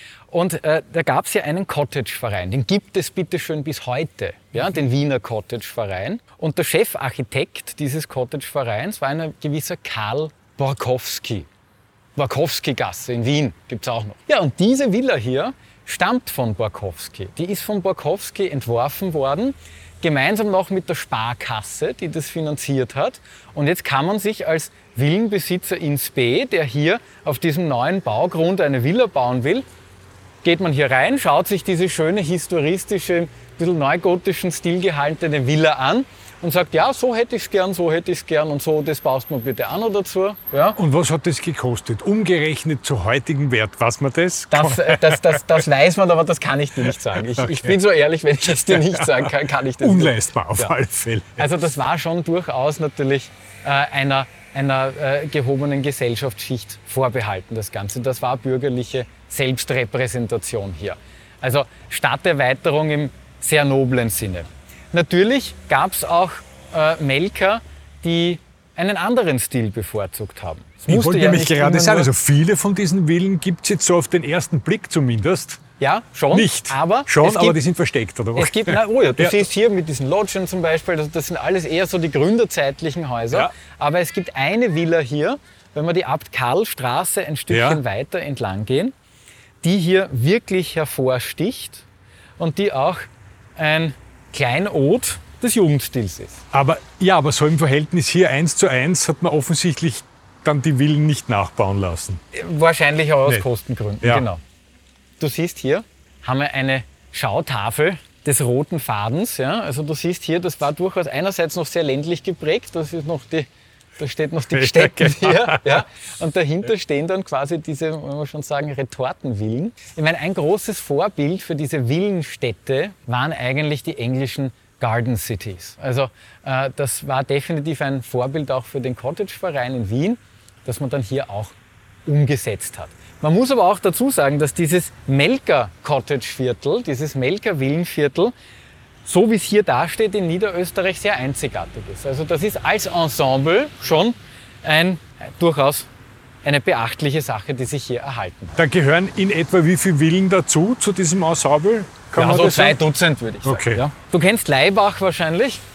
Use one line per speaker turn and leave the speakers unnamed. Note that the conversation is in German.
Und äh, da gab es ja einen Cottage-Verein, den gibt es bitteschön bis heute, ja, den Wiener Cottage-Verein. Und der Chefarchitekt dieses Cottage-Vereins war ein gewisser Karl Borkowski. Borkowski-Gasse in Wien gibt es auch noch. Ja, und diese Villa hier stammt von Borkowski. Die ist von Borkowski entworfen worden, gemeinsam noch mit der Sparkasse, die das finanziert hat. Und jetzt kann man sich als Villenbesitzer in Spee, der hier auf diesem neuen Baugrund eine Villa bauen will, geht man hier rein, schaut sich diese schöne historistische, ein bisschen neugotischen Stil gehaltene Villa an und sagt, ja, so hätte ich es gern, so hätte ich es gern und so, das baust mir bitte an oder dazu. Ja.
Und was hat das gekostet? Umgerechnet zu heutigem Wert, weiß man das?
Das, äh, das, das, das weiß man, aber das kann ich dir nicht sagen. Ich, ich bin so ehrlich, wenn ich es dir nicht sagen kann, kann ich das nicht.
Unleistbar auf alle Fälle.
Also das war schon durchaus natürlich äh, einer, einer äh, gehobenen Gesellschaftsschicht vorbehalten, das Ganze. Das war bürgerliche Selbstrepräsentation hier. Also Stadterweiterung im sehr noblen Sinne. Natürlich gab es auch äh, Melker, die einen anderen Stil bevorzugt haben. Es
Ich wollte
ja
nämlich
nicht
gerade sagen, also viele von diesen Villen gibt es jetzt so auf den ersten Blick zumindest.
ja, schon,
Nicht.
aber
Schon,
es
aber
gibt,
die sind versteckt, oder was?
Es gibt, na, oh ja, du
Ja.
siehst hier mit diesen Lodgen zum Beispiel, das, das sind alles eher so die gründerzeitlichen Häuser.
Ja.
Aber es gibt eine Villa hier, wenn wir die Abt-Karl-Straße ein Stückchen
Ja.
weiter entlang gehen, die hier wirklich hervorsticht und die auch ein Kleinod des Jugendstils ist.
Aber ja, aber so im Verhältnis hier eins zu eins hat man offensichtlich dann die Villen nicht nachbauen lassen.
Wahrscheinlich auch aus
Nicht.
Kostengründen,
Ja.
genau. Du siehst hier, haben wir eine Schautafel des roten Fadens. Ja? Also du siehst hier, das war durchaus einerseits noch sehr ländlich geprägt, das ist noch die, da steht noch die Städte
genau.
hier. Ja? Und dahinter stehen dann quasi diese, wollen wir schon sagen, Retortenvillen. Ich meine, ein großes Vorbild für diese Villenstädte waren eigentlich die englischen Garden Cities. Also äh, das war definitiv ein Vorbild auch für den Cottage-Verein in Wien, das man dann hier auch umgesetzt hat. Man muss aber auch dazu sagen, dass dieses Melker Cottage Viertel, dieses Melker Villenviertel, so wie es hier dasteht, in Niederösterreich sehr einzigartig ist. Also das ist als Ensemble schon ein, durchaus eine beachtliche Sache, die sich hier erhalten hat.
Da gehören in etwa wie viele Villen dazu, zu diesem Ensemble? Kann
Ja, so zwei? Dutzend würde ich sagen.
Okay.
Ja. Du kennst Leibach wahrscheinlich?